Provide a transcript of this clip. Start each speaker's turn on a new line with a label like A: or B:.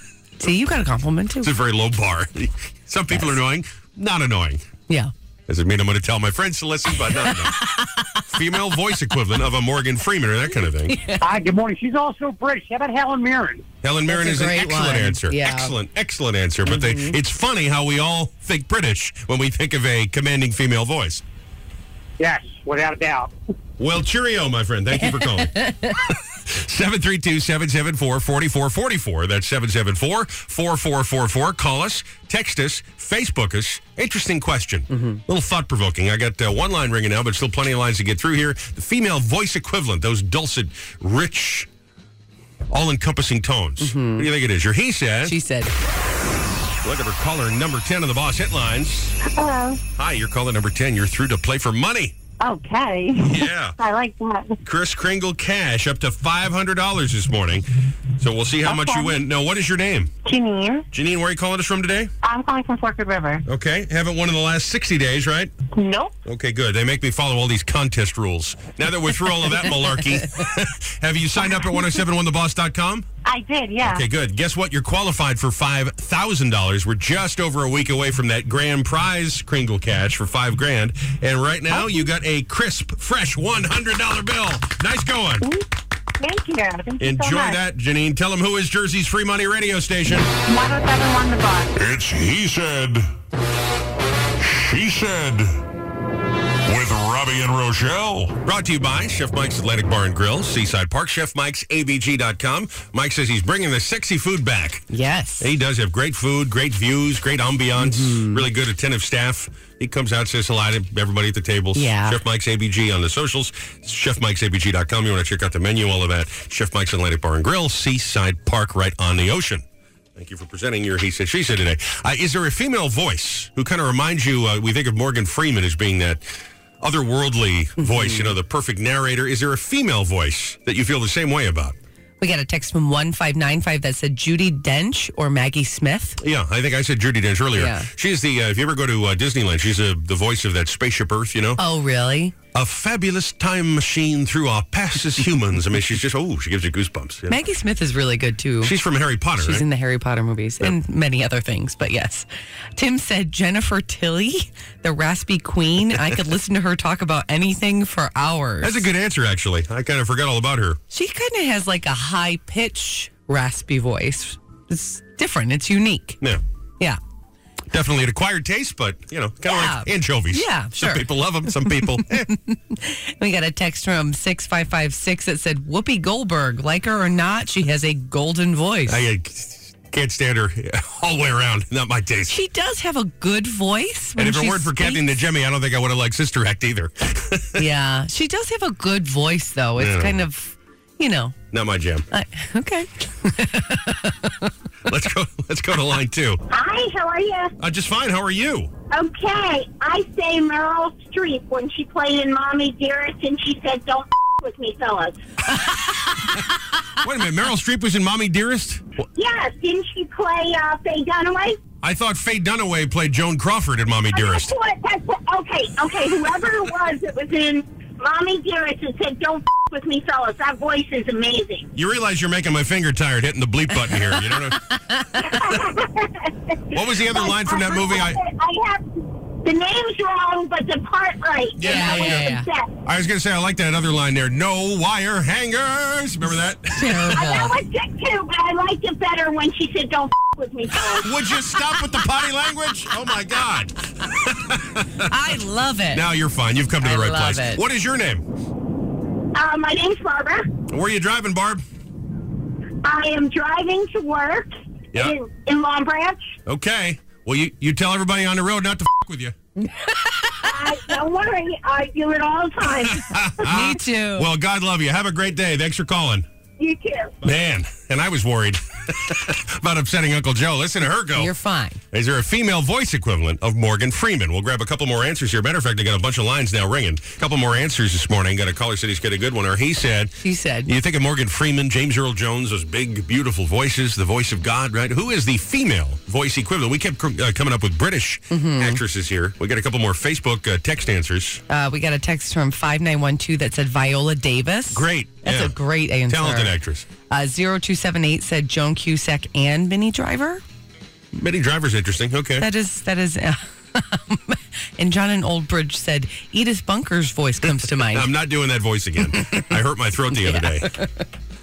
A: See, you got a compliment too.
B: It's a very low bar. Some people are annoying, not annoying.
A: Yeah.
B: Doesn't mean I'm going to tell my friends to listen, but not annoying. Female voice equivalent of a Morgan Freeman or that kind of thing.
C: Hi, good morning. She's also British. How about Helen Mirren?
B: Helen Mirren is
C: That's a
B: an
C: great
B: excellent
C: one.
B: answer.
C: Yeah. Mm-hmm.
B: Excellent, excellent answer. But they, it's funny how we all think British when we think of a commanding female voice.
C: Yes, without a doubt.
B: Well, cheerio, my friend. Thank you for calling. 732-774-4444. That's 774-4444. Call us, text us, Facebook us. Interesting question. little thought-provoking. I got uh, one line ringing now, but still plenty of lines to get through here. The female voice equivalent, those dulcet, rich, all-encompassing tones. What do you think it is? Your he said. She
A: said.
B: Look at her caller number 10 of the boss headlines.
D: Hello.
B: Hi, you're caller number 10. You're through to play for money.
D: Okay.
B: Yeah.
D: I like that.
B: Chris Kringle cash up to $500 this morning. So we'll see how much you win. Now, what is your name?
D: Janine,
B: Janine, where are you calling us from today?
D: I'm calling from Forked River.
B: Okay. Haven't won in the last 60 days, right?
D: Nope.
B: Okay, good. They make me follow all these contest rules. Now that we're through all of that malarkey, have you signed up at 1071theboss.com?
D: I did, yeah.
B: Okay, good. Guess what? You're qualified for $5,000. We're just over a week away from that grand prize Kringle cash for five grand. And right now, you got a crisp, fresh $100 bill. Nice going.
D: Thank you. Thank you
B: Enjoy
D: so much.
B: that, Janine. Tell them who is Jersey's free money radio station.
D: 1071 The Boss.
E: It's He Said, She Said with Robbie and Rochelle.
B: Brought to you by Chef Mike's Atlantic Bar and Grill, Seaside Park, Chef Mike's ABG.com. Mike says he's bringing the sexy food back.
A: Yes.
B: He does have great food, great views, great ambiance, really good attentive staff. He comes out, says hello to everybody at the tables.
A: Yeah.
B: Chef Mike's ABG on the socials, Chef Mike's ABG.com. You want to check out the menu, all of that. Chef Mike's Atlantic Bar and Grill, Seaside Park, right on the ocean. Thank you for presenting your He Said, She Said today. Uh, is there a female voice who kind of reminds you, uh, we think of Morgan Freeman as being that otherworldly voice, you know, the perfect narrator. Is there a female voice that you feel the same way about?
A: We got a text from 1595 that said Judy Dench or Maggie Smith.
B: Yeah, I think I said Judy Dench earlier.
A: Yeah.
B: She's the, uh, if you ever go to uh, Disneyland, she's uh, the voice of that spaceship Earth, you know?
A: Oh, really?
B: A fabulous time machine through our past as humans. I mean, she's just, oh, she gives you goosebumps. you know?
A: Maggie Smith is really good too.
B: She's from Harry Potter,
A: She's
B: right?
A: in the Harry Potter movies and many other things, but yes. Tim said Jennifer Tilly, the raspy queen. I could listen to her talk about anything for hours.
B: That's a good answer, actually. I kind of forgot all about her.
A: She kind of has like a high pitch, raspy voice. It's different, it's unique.
B: Yeah.
A: Yeah.
B: Definitely an acquired taste, but, you know, kind of like
A: Yeah.
B: anchovies.
A: Yeah, sure.
B: Some people love them, some people. eh.
A: We got a text from 6556 that said Whoopi Goldberg, like her or not, she has a golden voice.
B: I uh, can't stand her all the way around. Not my taste.
A: she does have a good voice.
B: and
A: when
B: if it
A: she
B: weren't for Kathy and the Jemmy, I don't think I would have liked Sister Act either.
A: yeah, she does have a good voice, though. It's
B: Yeah.
A: kind of, you know,
B: Not my jam.
A: I, okay.
B: Let's go. Let's go to line two.
F: Hi, how are you?
B: Uh, just fine. How are you?
F: Okay, I say Meryl Streep when she played in Mommy Dearest, and she said, "Don't f- with me, fellas."
B: Wait a minute. Meryl Streep was in Mommy Dearest. Well,
F: Yes, didn't she play uh, Faye Dunaway?
B: I thought Faye Dunaway played Joan Crawford in Mommy
F: That's
B: Dearest.
F: what, that's what, okay, okay. Whoever it was that was in Mommy Dearest and said, "Don't f- with me, fellas," that voice is amazing.
B: You realize you're making my finger tired hitting the bleep button here. You don't know. what was the other line from that movie? I
F: I have the name's wrong, but the part right.
B: Yeah,
F: And I
B: yeah,
F: was
B: yeah.
F: obsessed.
B: I was gonna say I like that other line there. No wire hangers. Remember that?
F: I know it's good too, but I liked it better when she said, "Don't f- with me, fellas."
B: Would you stop with the potty language? Oh my God!
A: I love it.
B: Now you're fine. You've come to the
A: I
B: right
A: love
B: place.
A: it.
B: What is your name?
F: Uh, my name's Barbara.
B: Where are you driving, Barb?
F: I am driving to work
B: Yeah.
F: in, in Long Branch.
B: Okay. Well, you, you tell everybody on the road not to f- with you.
F: I, don't worry, I do it all the time.
A: Me too.
B: Well, God love you. Have a great day. Thanks for calling.
F: You too.
B: Man, and I was worried about upsetting Uncle Joe. Listen to her go.
A: You're fine.
B: Is there a female voice equivalent of Morgan Freeman? We'll grab a couple more answers here. Matter of fact, I got a bunch of lines now ringing. A couple more answers this morning. Got a caller said he's got a good one. Or he said,
A: She said,
B: you think of Morgan Freeman, James Earl Jones, those big, beautiful voices, the voice of God, right? Who is the female voice equivalent? We kept cr- uh, coming up with British
A: Mm-hmm.
B: actresses here. We got a couple more Facebook uh, text answers.
A: uh, we got a text from 5912 that said Viola Davis.
B: Great.
A: That's
B: Yeah.
A: a great answer.
B: Talented actress.
A: Uh, 0278 said Joan Cusack and Minnie Driver.
B: Many drivers interesting. Okay.
A: That is, that is. um, and John and Oldbridge said Edith Bunker's voice comes to mind.
B: I'm not doing that voice again. I hurt my throat the other day.